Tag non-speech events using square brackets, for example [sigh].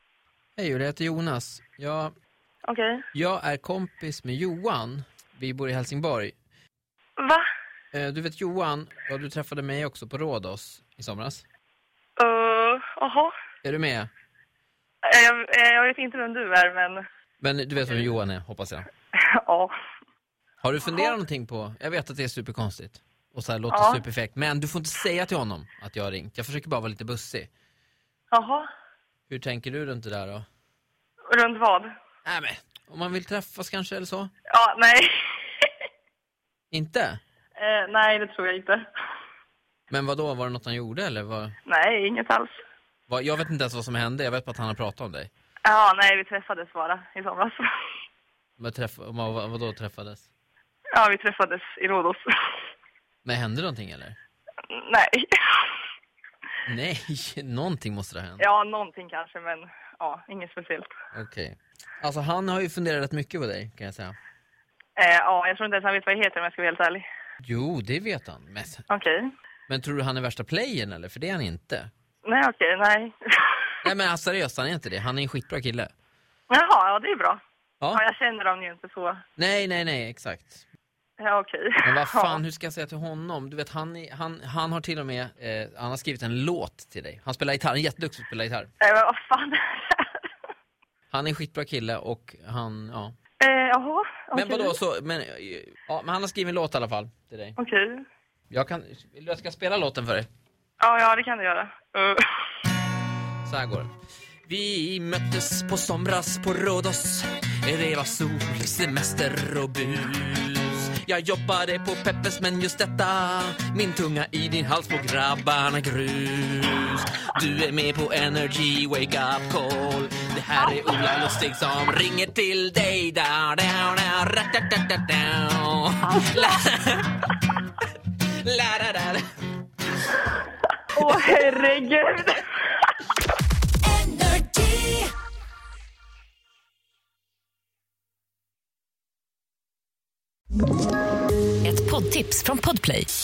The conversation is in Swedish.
Hej, jag heter Jonas. Jag, Okej. jag är kompis med Johan. Vi bor i Helsingborg. Va? Eh, Du vet Johan, ja, du träffade mig också på Rhodos i somras. Eh, Jaha. Är du med? Eh, Jag, eh, jag vet inte vem du är, men... Men du vet vem Johan är, hoppas jag. [laughs] ja. Har du funderat någonting på, jag vet att det är superkonstigt och så här låter Ja. superfräckt, men du får inte säga till honom att jag har ringt. Jag försöker bara vara lite bussig. Jaha. Hur tänker du runt det där då? Runt vad? Nej men, om man vill träffas kanske eller så? Ja, nej. [laughs] Inte? Eh, nej, det tror jag inte. Men vad då var det något han gjorde eller? Vad, Nej, inget alls. vad, jag vet inte ens vad som hände, jag vet bara att han har pratat om dig. Ja, nej, vi träffades bara i somras. [laughs] Vad, träff, vad, vad vadå träffades? ja, vi träffades i Rhodos. [laughs] Men hände någonting eller? [laughs] nej. Nej, [laughs] någonting måste det ha hänt. ja, någonting kanske, men ja, inget speciellt. Okej. Alltså han har ju funderat rätt mycket på dig kan jag säga. Eh, ja, jag tror inte ens han vet vad jag heter om jag ska vara helt ärlig. Jo, det vet han. Men, Okej. men tror du han är värsta playern eller? För det är han inte. Nej, okej, nej. [laughs] Nej men alltså, seriöst, han är inte det. Han är en skitbra kille. Jaha, ja, det är bra. Ja. Ja, jag känner dem ju inte så. Nej, nej, nej, exakt. Ja, okej. Men vad Ja. fan, hur ska jag säga till honom? Du vet, han, är, han, han har till och med, eh, han har skrivit en låt till dig. Han spelar gitarr, han är jätteduktig på att spela gitarr. Nej, men vad fan är det här? Han är en skitbra kille och han, ja. Eh, Jaha, okej. Men vadå, så, men, eh, ja, men han har skrivit en låt i alla fall till dig. Okej. Jag kan, vill du att jag ska spela låten för dig? Ja, ja, det kan du göra. Eh, Så här går det. Vi möttes på somras på Rhodos. Det var sol, semester och bus. Jag jobbade på Peppes men just detta Min tunga i din hals på grabbarna grus Du är med på Energy Wake Up Call Det här är Ola Lustig som ringer till dig da, da, da, ra, da, da, da, da. La, [laughs] la, da, da, da. Åh, herregud! Energy. Ett poddtips från Podplay.